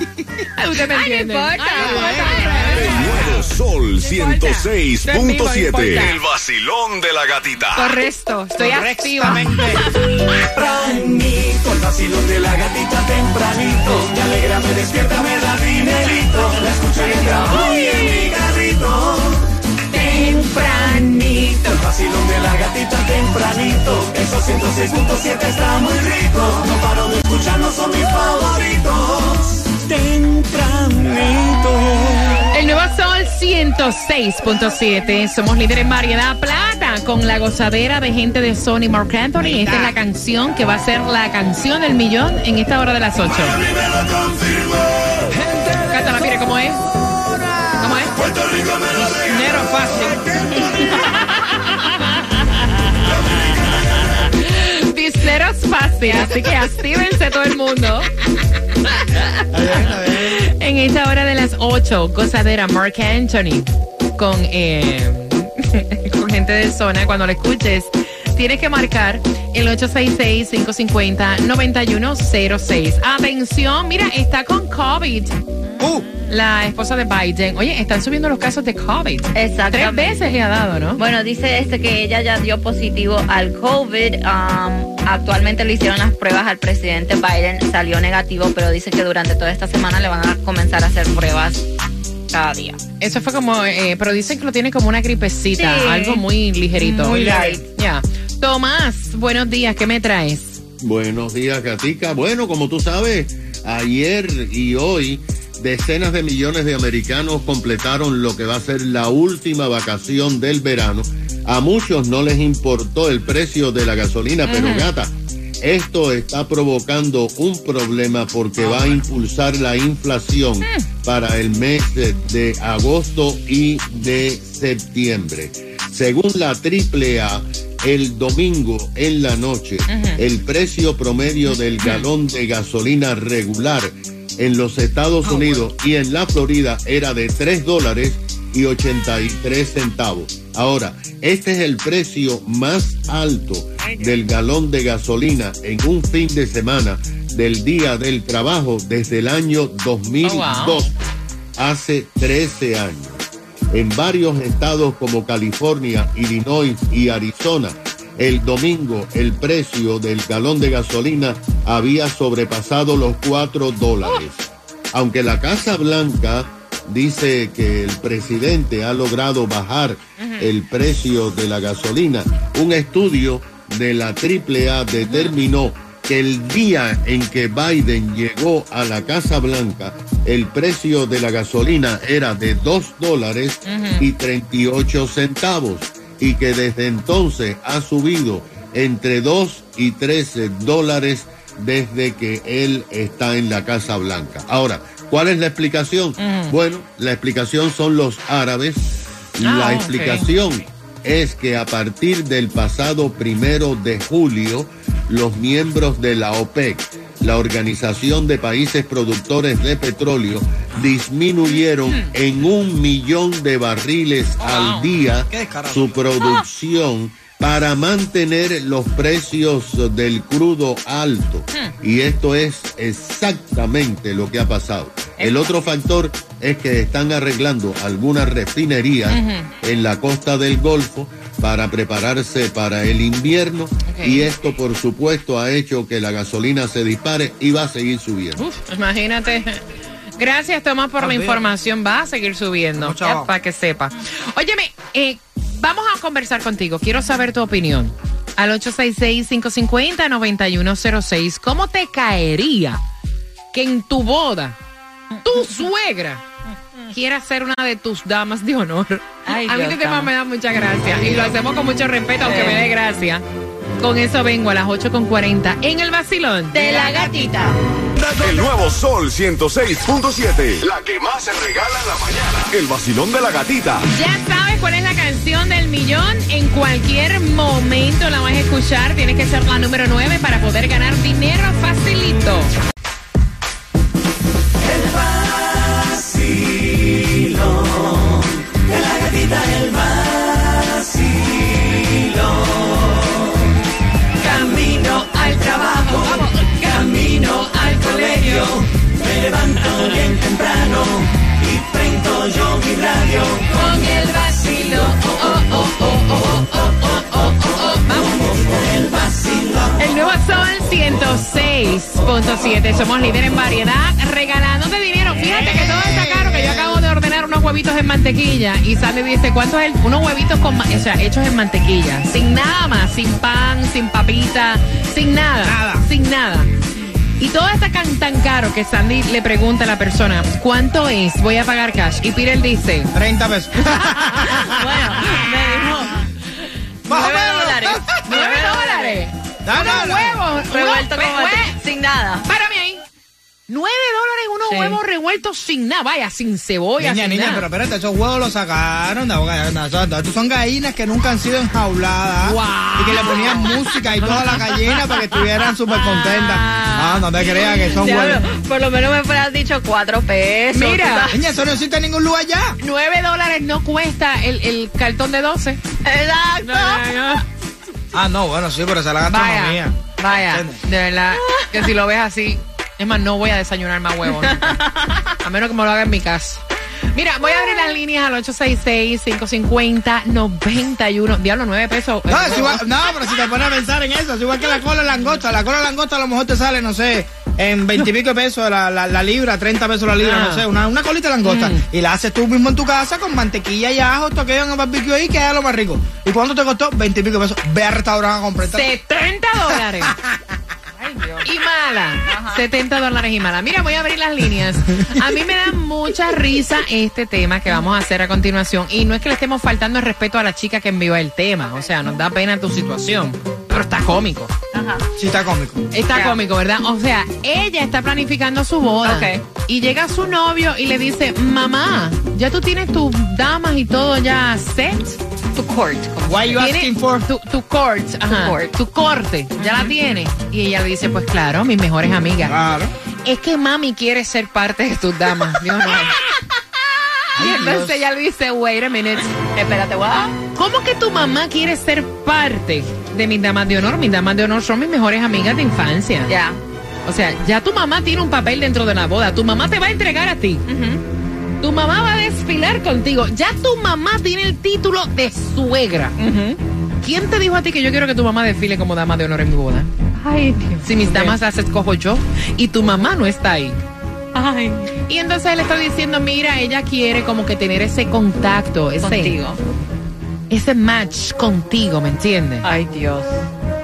Ah, Usted me entiende. importa. Ay, Bueno, El nuevo Sol No importa. 106.7. El vacilón de la gatita. Correcto, estoy activa. Correctamente. Tempranito, el vacilón de la gatita tempranito. Me alegra, me despierta, me da dinerito. La escucho en el trabajo y en mi carrito. Tempranito, el vacilón de la gatita tempranito. Esos 106.7 está muy rico. No paro de escucharlos, son mis favoritos. Tempranito. El nuevo sol 106.7. Somos líderes en variedad plata con la gozadera de gente de Sony Mark Anthony. Esta es la canción que va a ser la canción del millón en esta hora de las 8. Cántala, mire cómo es. ¿Cómo es? dinero fácil. Disneros fácil, así que actívense todo el mundo. En esta hora de las 8, gozadera Mark Anthony con, eh, con gente de zona. Cuando lo escuches, tienes que marcar el 866-550-9106. Atención, mira, está con COVID. Uh, La esposa de Biden. Oye, están subiendo los casos de COVID. Tres Exactamente. veces le ha dado, ¿no? Bueno, dice este que ella ya dio positivo al COVID. um, actualmente le hicieron las pruebas al presidente Biden, salió negativo, pero dice que durante toda esta semana le van a comenzar a hacer pruebas cada día. Eso fue como, eh, pero dicen que lo tiene como una gripecita, Sí. algo muy ligerito. Muy light. Ya. Tomás, buenos días, ¿qué me traes? Buenos días, Gatica. Bueno, como tú sabes, ayer y hoy decenas de millones de americanos completaron lo que va a ser la última vacación del verano. A muchos no les importó el precio de la gasolina, pero gata, esto está provocando un problema porque va a impulsar la inflación para el mes de- de agosto y de septiembre. Según la AAA, el domingo en la noche, el precio promedio del galón de gasolina regular en los Estados Unidos y en la Florida era de 3 dólares y 83 centavos. Ahora, este es el precio más alto del galón de gasolina en un fin de semana del Día del Trabajo desde el año 2002, Oh, wow. hace 13 años. En varios estados como California, Illinois y Arizona, el domingo el precio del galón de gasolina había sobrepasado los 4 dólares. Aunque la Casa Blanca dice que el presidente ha logrado bajar el precio de la gasolina, un estudio de la AAA determinó que el día en que Biden llegó a la Casa Blanca, el precio de la gasolina era de 2 dólares y 38 centavos y que desde entonces ha subido entre 2 y 13 dólares desde que él está en la Casa Blanca. Ahora, ¿cuál es la explicación? Bueno, la explicación son los árabes. la Ah, ok. explicación información es que a partir del pasado primero de julio, los miembros de la OPEC, la Organización de Países Productores de Petróleo, disminuyeron en un millón de barriles al día Qué descarado. su producción para mantener los precios del crudo alto. Y esto es exactamente lo que ha pasado. El otro factor es que están arreglando algunas refinerías en la costa del Golfo para prepararse para el invierno Ok. y esto por supuesto ha hecho que la gasolina se dispare y va a seguir subiendo. Uf, imagínate. Gracias, Tomás, por la También. información. Va a seguir subiendo, Mucho. para que sepa. Óyeme, eh, vamos a conversar contigo. Quiero saber tu opinión. Al 866-550-9106, ¿cómo te caería que en tu boda tu suegra quiera ser una de tus damas de honor? Ay, a mí Dios, Eh. este tema Tama. me da mucha gracia y lo hacemos con mucho respeto, aunque me dé gracia. Con eso vengo a las 8.40 en el vacilón. De la gatita. El nuevo Sol 106.7. La que más se regala en la mañana. El vacilón de la gatita. Ya sabes cuál es la canción del millón. En cualquier momento la vas a escuchar. Tienes que ser la número 9 para poder ganar dinero facilito. Camino al trabajo, camino al colegio. Me levanto bien temprano y prendo yo mi radio. Con el vacilo. Oh, El nuevo Sol 106.7. Somos líder en variedad, regalándote dinero. Fíjate que todo está caro, que yo acabo de ordenar unos huevitos en mantequilla y sale y dice, ¿cuánto es el? Unos huevitos con, ma- o sea, hechos en mantequilla. Sin nada más, sin pan, sin papita, sin nada. Nada. Sin nada. Y todo está can- tan caro que Sandy le pregunta a la persona, ¿cuánto es? Voy a pagar cash. Y Peter dice, 30 pesos. bueno, me Más o Nueve menos. dólares. dijo, $9 dólares. No, no, Unos no. huevos. Revuelto unos con pe- mate- sin nada. este. Párame ahí. Nueve dólares unos Sí. huevos revueltos sin nada, vaya, sin cebolla, Niña, sin niña, nada. pero espérate, esos huevos los sacaron. de ahogar- de- de- de- son gallinas que nunca han sido enjauladas. Guau. Y que le ponían música y toda la gallina para que estuvieran súper contentas. Ah, no te creas que son Diablo, huevos. por lo menos me fueras dicho cuatro pesos. Mira. tú sabes. Niña, eso no existe en ningún lugar ya. Nueve dólares no cuesta el, el cartón de 12. Exacto. Ah, no, bueno, sí, pero esa es la gastronomía. Vaya, vaya, de verdad, que si lo ves así, es más, no voy a desayunar más huevos. nunca. A menos que me lo haga en mi casa. Mira, voy a abrir las líneas al 866-550-91. Diablo, 9 pesos. No, es igual- no, pero si te pones a pensar en eso, es igual que la cola de langosta. La cola de langosta a lo mejor te sale, no sé, en veintipico pesos la, la, la libra, 30 pesos la libra, Ah. Mm. no sé, una, una colita de langosta. Y la haces tú mismo en tu casa con mantequilla y ajo, toqueo en el barbecue ahí, que es lo más rico. ¿Y cuánto te costó? Veintipico pesos. Ve al restaurante a comprar. 70 dólares. Y mala, 70 dólares y mala. Mira, voy a abrir las líneas. A mí me da mucha risa este tema que vamos a hacer a continuación. Y no es que le estemos faltando el respeto a la chica que envió el tema. O sea, nos da pena tu situación. Pero está cómico. Ajá. Sí, está cómico. Está Ya. cómico, ¿verdad? O sea, ella está planificando su boda. Ok. Y llega su novio y le dice, mamá, ya tú tienes tus damas y todo ya set. Tu court. como- Why you Tiene asking for? Tu, tu court, ajá, court. tu corte, ya la tiene. Y ella le dice, pues claro, mis mejores amigas. Claro. Es que mami quiere ser parte de tus damas. Dios mío. Y Ay, entonces Dios. ella le dice, wait a minute. Espérate, guau. ¿Cómo que tu mamá quiere ser parte de mis damas de honor? Mis damas de honor son mis mejores amigas de infancia. Ya. O sea, ya tu mamá tiene un papel dentro de la boda. Tu mamá te va a entregar a ti. Ujú. Tu mamá va a desfilar contigo. Ya tu mamá tiene el título de suegra. ¿Quién te dijo a ti que yo quiero que tu mamá desfile como dama de honor en mi boda? Ay, Dios. Si mis damas las escojo yo y tu mamá no está ahí. Ay. Y entonces él está diciendo, mira, ella quiere como que tener ese contacto, ese, Contigo. ese match contigo, ¿me entiendes? Ay, Dios.